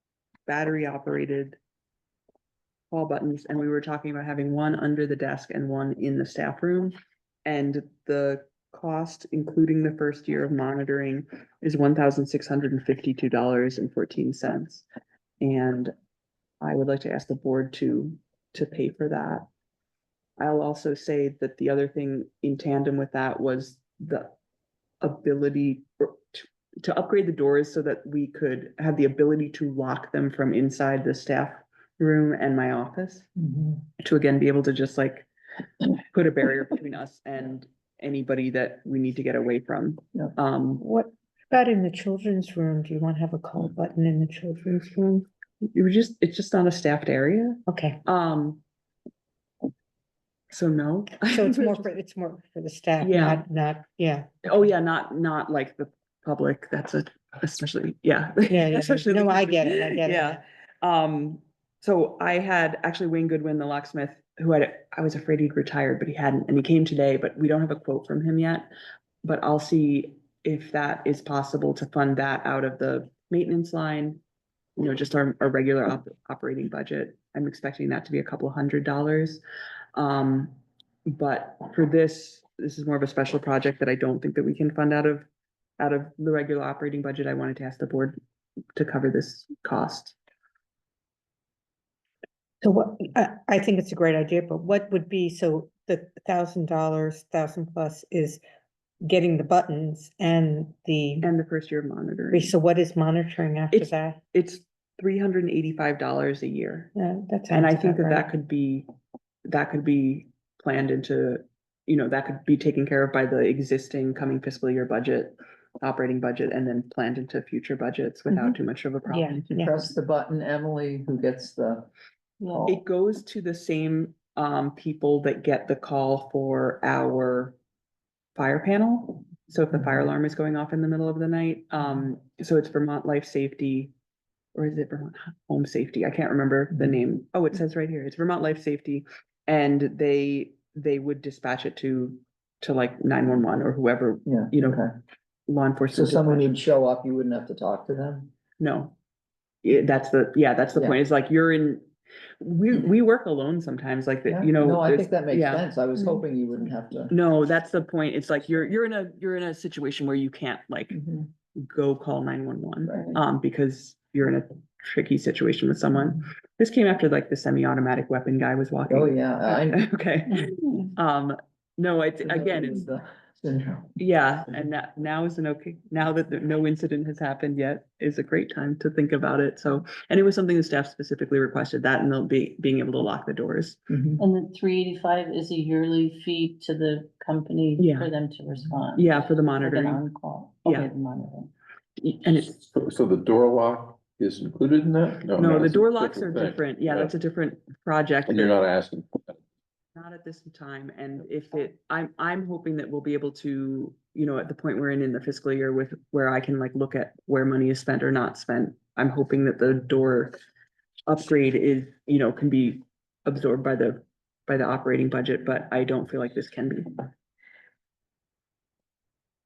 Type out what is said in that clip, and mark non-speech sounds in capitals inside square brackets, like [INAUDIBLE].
battery operated. Call buttons and we were talking about having one under the desk and one in the staff room. And the cost, including the first year of monitoring, is one thousand six hundred and fifty-two dollars and fourteen cents. And I would like to ask the board to, to pay for that. I'll also say that the other thing in tandem with that was the ability for- to, to upgrade the doors so that we could have the ability to lock them from inside the staff room and my office to again be able to just like put a barrier between us and anybody that we need to get away from. Yeah. Um, What about in the children's room? Do you want to have a Mm. call button in the children's room? it was just, it's just not a staffed area. [LAUGHS] Okay, Um. So no. so it's more for, it's more for the staff, Yeah. not, not, yeah, [LAUGHS] Oh, yeah, not, not like the public, that's a, especially, yeah. yeah, yeah. especially No, the- I get it, I get it. Yeah, um, so I had actually Wayne Goodwin, the locksmith, who had, I was afraid he'd retired, but he hadn't, and he came today, but we don't have a quote from him yet. But I'll see if that is possible to fund that out of the maintenance line. You know, just our, our regular op- operating budget. I'm expecting that to be a couple hundred dollars. Um, but for this, this is more of a special project that I don't think that we can fund out of, out of the regular operating budget. I wanted to ask the board to cover this cost. So what, I, I think it's a great idea, but what would be, so the thousand dollars, thousand plus is getting the buttons and the, And the first year of monitoring, so what is monitoring after It's- that? it's three hundred and eighty-five dollars a year. Yeah, that And I sounds think that about that right. could be, that could be planned into, you know, that could be taken care of by the existing coming fiscal year budget, operating budget, and then planned into future budgets without too much of a Mm-hmm. Yeah, problem. yeah, Press the button, Emily, who gets the It call. goes to the same, um, people that get the call for our fire panel. So if the fire Mhm. alarm is going off in the middle of the night, um, so it's Vermont Life Safety. Or is it Vermont Home Safety? I can't remember the Mhm. name. Oh, it says right here. It's Vermont Life Safety. And they, they would dispatch it to, to like nine one one or whoever, Yeah, you know, okay. law So enforcement. someone would show up, you wouldn't have to talk to them? No. Yeah, that's the, yeah, that's the Yeah. Mm-hmm. point. It's like you're in, we, we work alone sometimes like Yeah. that, you know. No, I it's- think that makes yeah. sense. I was Mhm. hoping you wouldn't have to. No, that's the point. It's like you're, you're in a, you're in a situation where you can't like Mhm, go call nine one one. right. Mm-hmm. Um, because you're in a tricky situation with someone. This came after like the semi-automatic weapon guy was walking. Oh, yeah. I- [LAUGHS] Okay, um, no, it's, Uh, [LAUGHS] again, it's, the Syndrome. yeah, Mm-hmm. and that now is an okay, now that the- no incident has happened yet is a great time to think about it. So, and it was something the staff specifically requested that and they'll be, being able to lock the doors. Mhm. And the three eighty-five is a yearly fee to the company Yeah. for them to respond? Yeah, for the Like an monitoring. on-call? Yeah. Okay, the monitoring. And it's, So- So the door lock is included in Oh, that? no, the that's a door locks are thing. different. Yeah, Yeah. that's a different project. And you're that- not asking, Not at this time, and if it, I'm, I'm hoping that we'll be able to, you know, at the point we're in in the fiscal year with, where I can like look at where money is spent or not spent. I'm hoping that the door upgrade is, you know, can be absorbed by the, by the operating budget, but I don't feel like this can be.